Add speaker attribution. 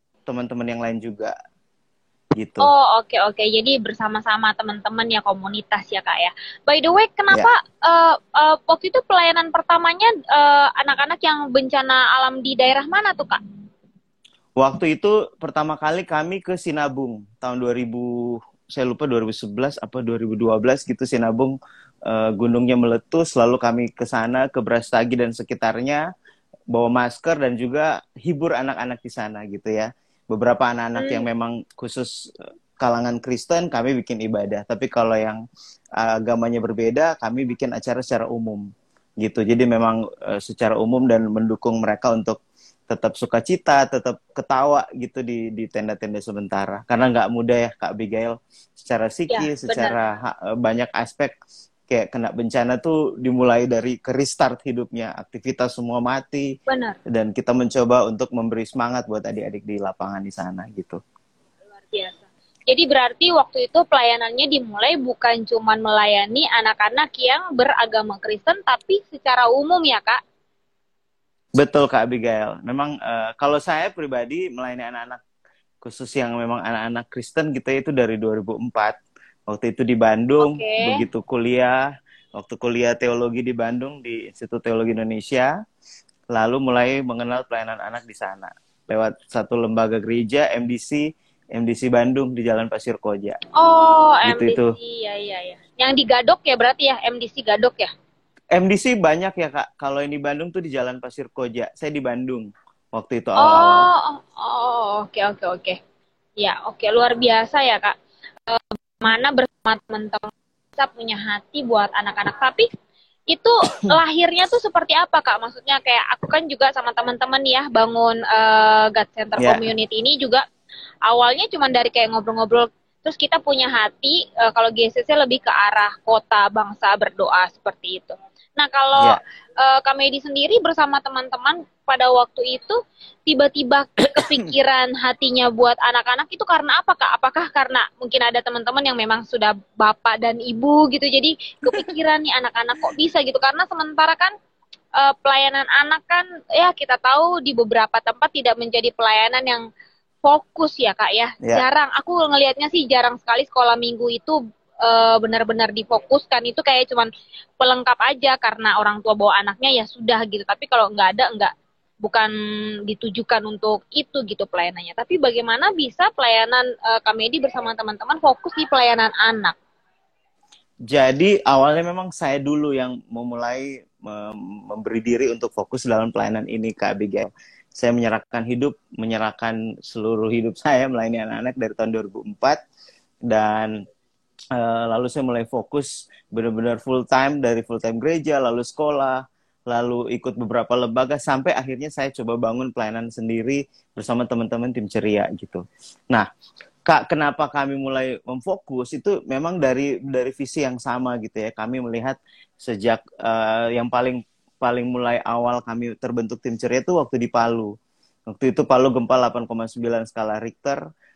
Speaker 1: teman-teman yang lain juga gitu.
Speaker 2: Oh oke okay, oke, okay. jadi bersama-sama teman-teman ya komunitas ya kak ya. By the way, kenapa ya. uh, uh, waktu itu pelayanan pertamanya anak anak-anak yang bencana alam di daerah mana tuh kak?
Speaker 1: Waktu itu pertama kali kami ke Sinabung tahun 2000 saya lupa 2011 apa 2012 gitu Sinabung uh, gunungnya meletus lalu kami ke sana ke Brastagi dan sekitarnya bawa masker dan juga hibur anak-anak di sana gitu ya beberapa anak-anak hmm. yang memang khusus eh, kalangan Kristen kami bikin ibadah. Tapi kalau yang agamanya berbeda kami bikin acara secara umum. Gitu. Jadi memang uh, secara umum dan mendukung mereka untuk tetap sukacita, tetap ketawa gitu di di tenda-tenda sementara. Karena nggak mudah ya Kak Abigail. Secara psikis, ya, secara ha, eh, banyak aspek kayak kena bencana tuh dimulai dari ke restart hidupnya, aktivitas semua mati.
Speaker 2: Benar.
Speaker 1: Dan kita mencoba untuk memberi semangat buat adik-adik di lapangan di sana gitu.
Speaker 2: Luar biasa. Jadi berarti waktu itu pelayanannya dimulai bukan cuma melayani anak-anak yang beragama Kristen, tapi secara umum ya kak,
Speaker 1: Betul Kak Abigail. Memang uh, kalau saya pribadi melayani anak-anak khusus yang memang anak-anak Kristen kita itu dari 2004. Waktu itu di Bandung, okay. begitu kuliah, waktu kuliah teologi di Bandung di Institut Teologi Indonesia, lalu mulai mengenal pelayanan anak di sana lewat satu lembaga gereja MDC MDC Bandung di Jalan Pasir Koja.
Speaker 2: Oh, gitu MDC, itu. iya iya iya. Yang di Gadok ya berarti ya MDC Gadok ya?
Speaker 1: MDC banyak ya kak. Kalau ini Bandung tuh di Jalan Pasir Koja. Saya di Bandung waktu itu
Speaker 2: awal-awal. Oh, oh, oke oke oke. Ya, oke luar biasa ya kak. Mana bersama teman-teman bisa punya hati buat anak-anak. Tapi itu lahirnya tuh seperti apa kak? Maksudnya kayak aku kan juga sama teman-teman ya bangun uh, God Center yeah. Community ini juga awalnya cuma dari kayak ngobrol-ngobrol terus kita punya hati uh, kalau GCC lebih ke arah kota bangsa berdoa seperti itu Nah, kalau yeah. Ya. uh, Kamedi sendiri bersama teman-teman pada waktu itu tiba-tiba kepikiran hatinya buat anak-anak itu karena apa Kak? Apakah karena mungkin ada teman-teman yang memang sudah bapak dan ibu gitu jadi kepikiran nih anak-anak kok bisa gitu karena sementara kan uh, pelayanan anak kan ya kita tahu di beberapa tempat tidak menjadi pelayanan yang fokus ya Kak ya. Yeah. Jarang aku ngelihatnya sih jarang sekali sekolah minggu itu uh, benar-benar difokuskan itu kayak cuman pelengkap aja karena orang tua bawa anaknya ya sudah gitu. Tapi kalau nggak ada nggak bukan ditujukan untuk itu gitu pelayanannya. Tapi bagaimana bisa pelayanan uh, Kamedi bersama teman-teman fokus di pelayanan anak?
Speaker 1: Jadi awalnya memang saya dulu yang memulai memberi diri untuk fokus dalam pelayanan ini Kak Abigail. Saya menyerahkan hidup, menyerahkan seluruh hidup saya melayani anak-anak dari tahun 2004 dan Uh, lalu saya mulai fokus benar-benar full time dari full time gereja, lalu sekolah, lalu ikut beberapa lembaga sampai akhirnya saya coba bangun pelayanan sendiri bersama teman-teman tim ceria gitu. Nah, Kak, kenapa kami mulai memfokus itu memang dari dari visi yang sama gitu ya. Kami melihat sejak uh, yang paling paling mulai awal kami terbentuk tim ceria itu waktu di Palu. Waktu itu Palu gempa 8,9 skala Richter